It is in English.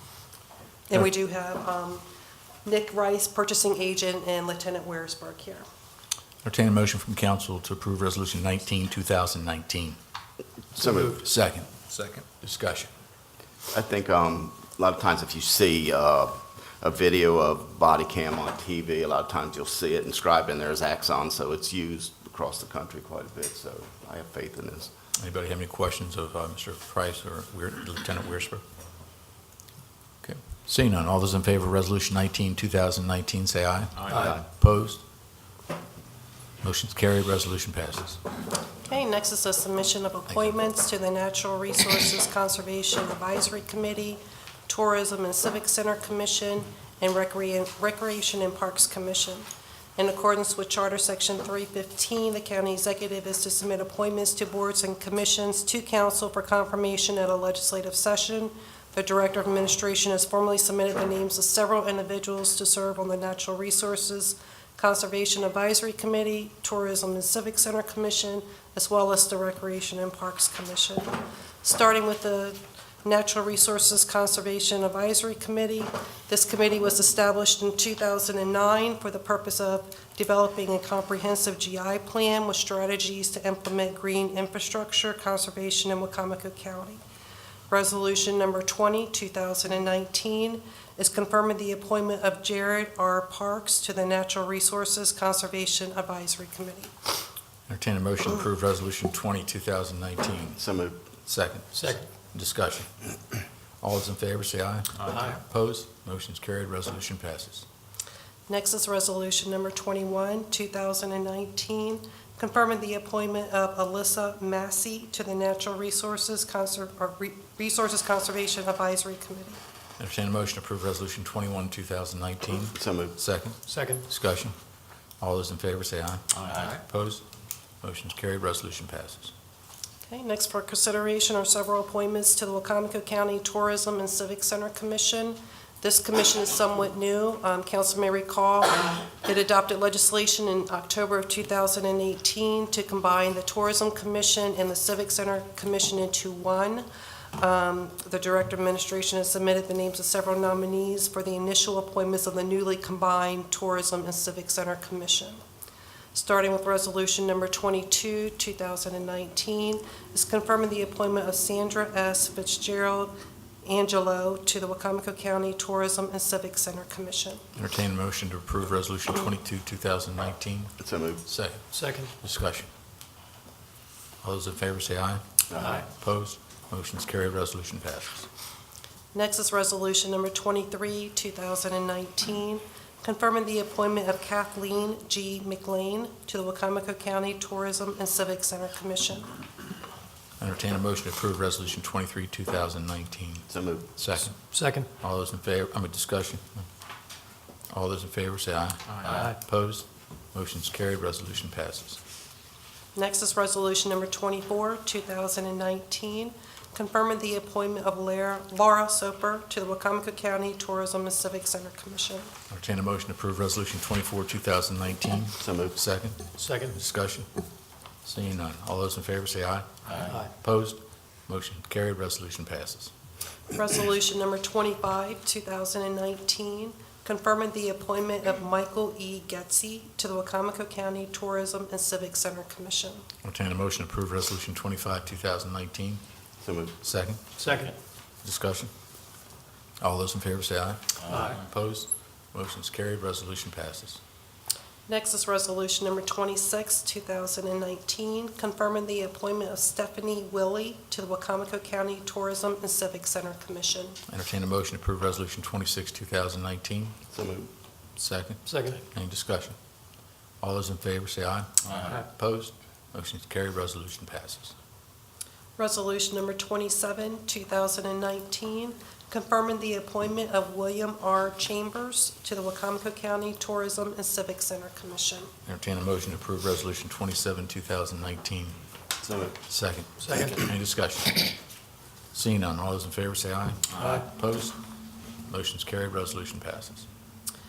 And we do have um, Nick Rice, purchasing agent, and Lieutenant Wearsberg here. Entertain a motion from council to approve Resolution 19, 2019. So moved. Second. Second. Discussion. I think um, a lot of times if you see uh, a video of body cam on TV, a lot of times you'll see it inscribed in there as Axon, so it's used across the country quite a bit, so I have faith in this. Anybody have any questions of uh, Mr. Price or Weir- Lieutenant Weersberg? Okay. Seeing none, all those in favor of Resolution 19, 2019, say aye. Aye. Opposed? Motion's carried, resolution passes. Okay, next is a submission of appointments to the Natural Resources Conservation Advisory Committee, Tourism and Civic Center Commission, and Recre- Recreation and Parks Commission. In accordance with Charter Section 315, the county executive is to submit appointments to boards and commissions to council for confirmation at a legislative session. The Director of Administration has formally submitted the names of several individuals to serve on the Natural Resources Conservation Advisory Committee, Tourism and Civic Center Commission, as well as the Recreation and Parks Commission. Starting with the Natural Resources Conservation Advisory Committee, this committee was established in 2009 for the purpose of developing a comprehensive GI plan with strategies to implement green infrastructure conservation in Wacomico County. Resolution number 20, 2019, is confirming the appointment of Jared R. Parks to the Natural Resources Conservation Advisory Committee. Entertain a motion to approve Resolution 20, 2019. So moved. Second. Second. Discussion. All those in favor, say aye. Aye. Opposed? Motion's carried, resolution passes. Next is Resolution Number 21, 2019, confirming the appointment of Alyssa Massey to the Natural Resources Conser- or Re- Resources Conservation Advisory Committee. Entertain a motion to approve Resolution 21, 2019. So moved. Second. Second. Discussion. All those in favor say aye. Aye. Opposed? Motion's carried, resolution passes. Okay, next for consideration are several appointments to the Wacomico County Tourism and Civic Center Commission. This commission is somewhat new. Um, Council may recall, it adopted legislation in October of 2018 to combine the Tourism Commission and the Civic Center Commission into one. Um, The Director of Administration has submitted the names of several nominees for the initial appointments of the newly combined Tourism and Civic Center Commission. Starting with Resolution Number 22, 2019, is confirming the appointment of Sandra S. Fitzgerald Angelo to the Wacomico County Tourism and Civic Center Commission. Entertain a motion to approve Resolution 22, 2019. So moved. Second. Second. Discussion. All those in favor say aye. Aye. Opposed? Motion's carried, resolution passes. Next is Resolution Number 23, 2019, confirming the appointment of Kathleen G. McLean to the Wacomico County Tourism and Civic Center Commission. Entertain a motion to approve Resolution 23, 2019. So moved. Second. Second. All those in favor, I mean, discussion. All those in favor say aye. Aye. Opposed? Motion's carried, resolution passes. Next is Resolution Number 24, 2019, confirming the appointment of Lara Laura Soper to the Wacomico County Tourism and Civic Center Commission. Entertain a motion to approve Resolution 24, 2019. So moved. Second. Second. Discussion? Seeing none. All those in favor say aye. Aye. Opposed? Motion carried, resolution passes. Resolution Number 25, 2019, confirming the appointment of Michael E. Getzey to the Wacomico County Tourism and Civic Center Commission. Entertain a motion to approve Resolution 25, 2019. So moved. Second. Second. Discussion? All those in favor say aye. Aye. Opposed? Motion's carried, resolution passes. Next is Resolution Number 26, 2019, confirming the appointment of Stephanie Willie to the Wacomico County Tourism and Civic Center Commission. Entertain a motion to approve Resolution 26, 2019. So moved. Second. Second. Any discussion? All those in favor say aye. Aye. Opposed? Motion's carried, resolution passes. Resolution number 27, 2019, confirming the appointment of William R. Chambers to the Wacomico County Tourism and Civic Center Commission. Entertain a motion to approve Resolution 27, 2019. So moved. Second. Second. Any discussion? Seeing none, all those in favor say aye. Aye. Opposed? Motion's carried, resolution passes.